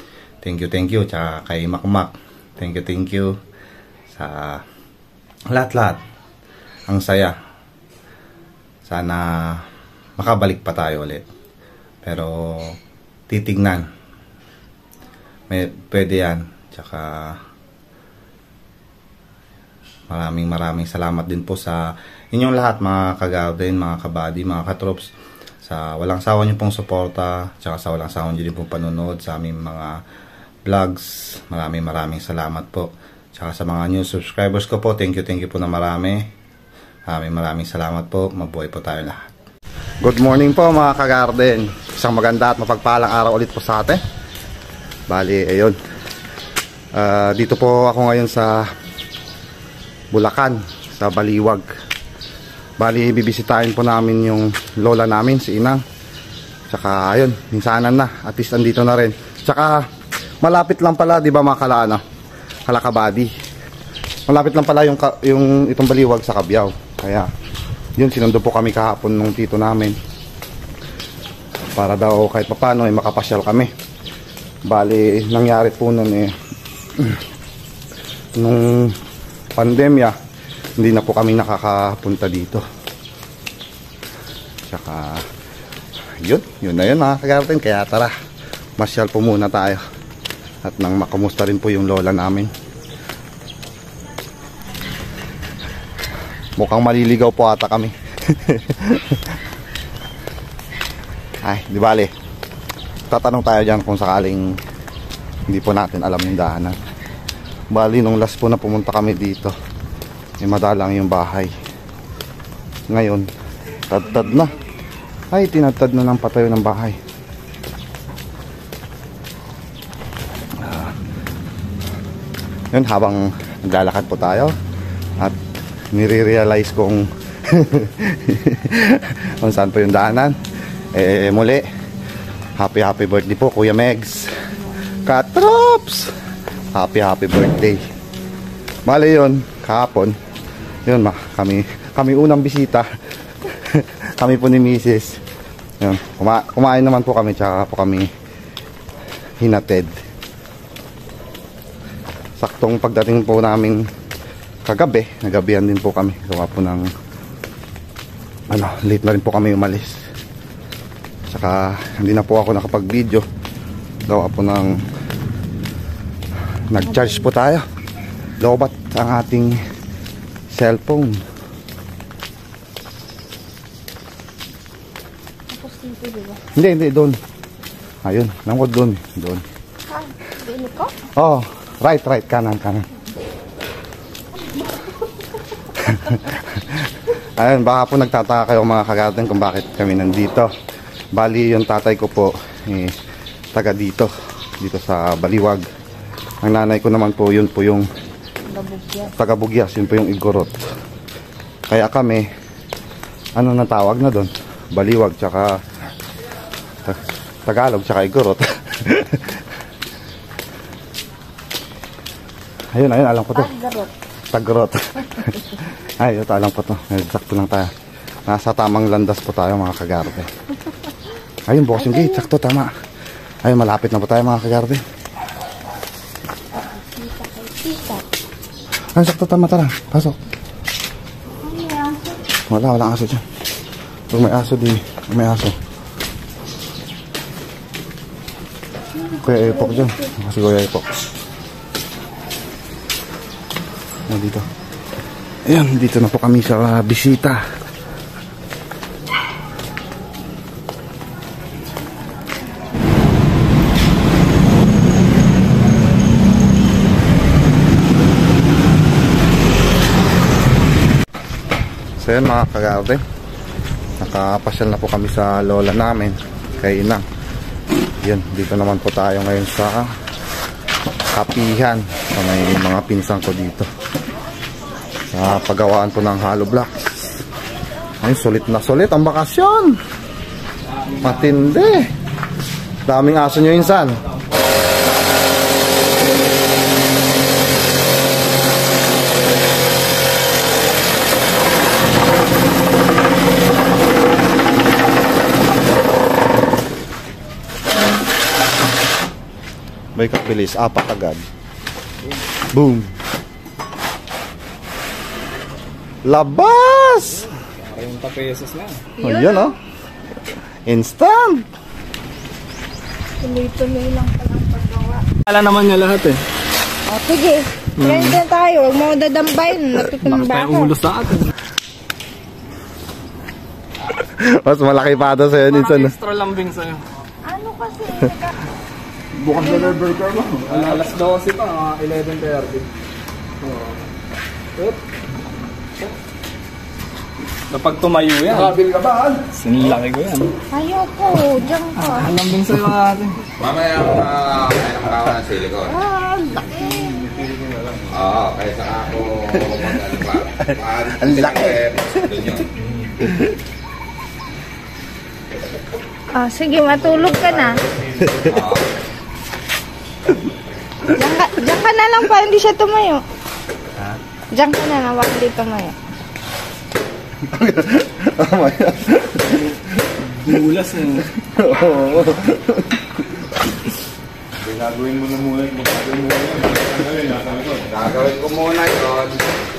Thank you, thank you. Tsaka kay Makmak. Thank you, thank you. Sa lahat-lahat. Ang saya. Sana makabalik pa tayo ulit. Pero titignan. May, pwede yan. Tsaka Maraming maraming salamat din po sa inyong lahat mga ka-garden, mga kabady, mga katrops sa walang sawa niyo pong suporta tsaka sa walang sawa niyo din pong panonood sa aming mga vlogs. Maraming maraming salamat po. Tsaka sa mga new subscribers ko po, thank you, thank you po na marami. Maraming maraming salamat po. Mabuhay po tayo lahat. Good morning po mga ka-garden. Isang maganda at mapagpalang araw ulit po sa atin. Bali, ayun. Ah, dito po ako ngayon sa Bulacan sa Baliwag. Bali, bibisitahin po namin yung lola namin, si Inang. Tsaka, ayun, minsanan na. At least andito na rin. Tsaka, malapit lang pala, di ba mga kalaana? Kalakabadi. Malapit lang pala yung, yung itong Baliwag sa Kabyaw. Kaya, yun, sinundo po kami kahapon nung tito namin. Para daw kahit papano ay makapasyal kami. Bali, nangyari po nun eh, nung pandemya, hindi na po kami nakakapunta dito. Tsaka, yun, yun na yun mga kagarten. Kaya tara, masyal po muna tayo. At nang makamusta rin po yung lola namin. Mukhang maliligaw po ata kami. Ay, di bale. Tatanong tayo dyan kung sakaling hindi po natin alam yung daanan. Bali, nung last po na pumunta kami dito, may madalang yung bahay. Ngayon, tad-tad na. Ay, tinatad na ng patayo ng bahay. Ah. yun, habang naglalakad po tayo at nire-realize kong kung saan po yung daanan. Eh, muli, happy happy birthday po, Kuya Megs. Katrops! Happy happy birthday. Mali yun, kahapon. Yun ma, kami, kami unang bisita. kami po ni Mrs. Yun, kuma kumain naman po kami, tsaka po kami hinatid. Saktong pagdating po namin kagabi, nagabihan din po kami. Gawa po ng ano, late na rin po kami umalis. Saka hindi na po ako nakapag-video. Gawa po ng nag-charge po tayo. Lobat ang ating cellphone. Tapos dito, di ba? Hindi, hindi, doon. Ayun, nangod doon. Doon. Ha? Dino ko? Oh, right, right, kanan, kanan. Ayun, baka po nagtataka kayo mga kagarden kung bakit kami nandito. Bali, yung tatay ko po, eh, taga dito, dito sa Baliwag. Ang nanay ko naman po, yun po yung taga Bugyas, yun po yung Igorot. Kaya kami, ano na tawag na doon? Baliwag, tsaka Ta- Tagalog, tsaka Igorot. ayun, ayun, alam ko to. Paggarot. Tagrot. Ay, ito alam ko to. Sakto lang tayo. Nasa tamang landas po tayo mga kagarde. Ayun, bukas yung gate. Sakto, tama. Ayun, malapit na po tayo mga tita. Ayun, sakto, tama. Tara, pasok. Wala, walang aso dyan. Pag may aso, di may aso. Kuya Epok dyan. Kasi Kuya Epok. Ayan, dito. Ayan, dito na po kami sa bisita. So yun mga kagarden. Nakapasyal na po kami sa lola namin. Kay Inang. Yun, dito naman po tayo ngayon sa kapihan. So may mga pinsan ko dito. Sa paggawaan po ng hollow blocks. Ay, sulit na sulit ang bakasyon. Matindi. Daming aso nyo insan. May kapilis, apat agad. Boom. Labas! 40 pesos lang. Oh, yan oh. Instant! Tuloy-tuloy lang palang paggawa. Alam naman niya lahat eh. O, sige. Friends na tayo. Huwag mo dadambayin. Natutumba Bakit ako. tayo ulo sa atin? Mas malaki pa ito sa'yo, Ninsan. no? extra lambing sa'yo. Ano kasi? Bukas na na burger mo. Alas 12 pa, mga 11.30. Oh. Oop. Kapag tumayo yan. Makabil ka ba? Sinilaki ko yan. Ayoko. Diyan ka. Ah, lambing sa'yo mga ate. Mamaya ako na kaya na makawa ng silicone. Ah, laki. Oo, kaya saka ako mag-ano pa. Ang laki. Doon yun. Ah, sige. Matulog ka na. Oo. Diyan ka, diyan ka na lang pa. Hindi siya tumayo. Diyan ka na lang. Wag di tumayo. Bulas eh. Gagawin ko muna yun.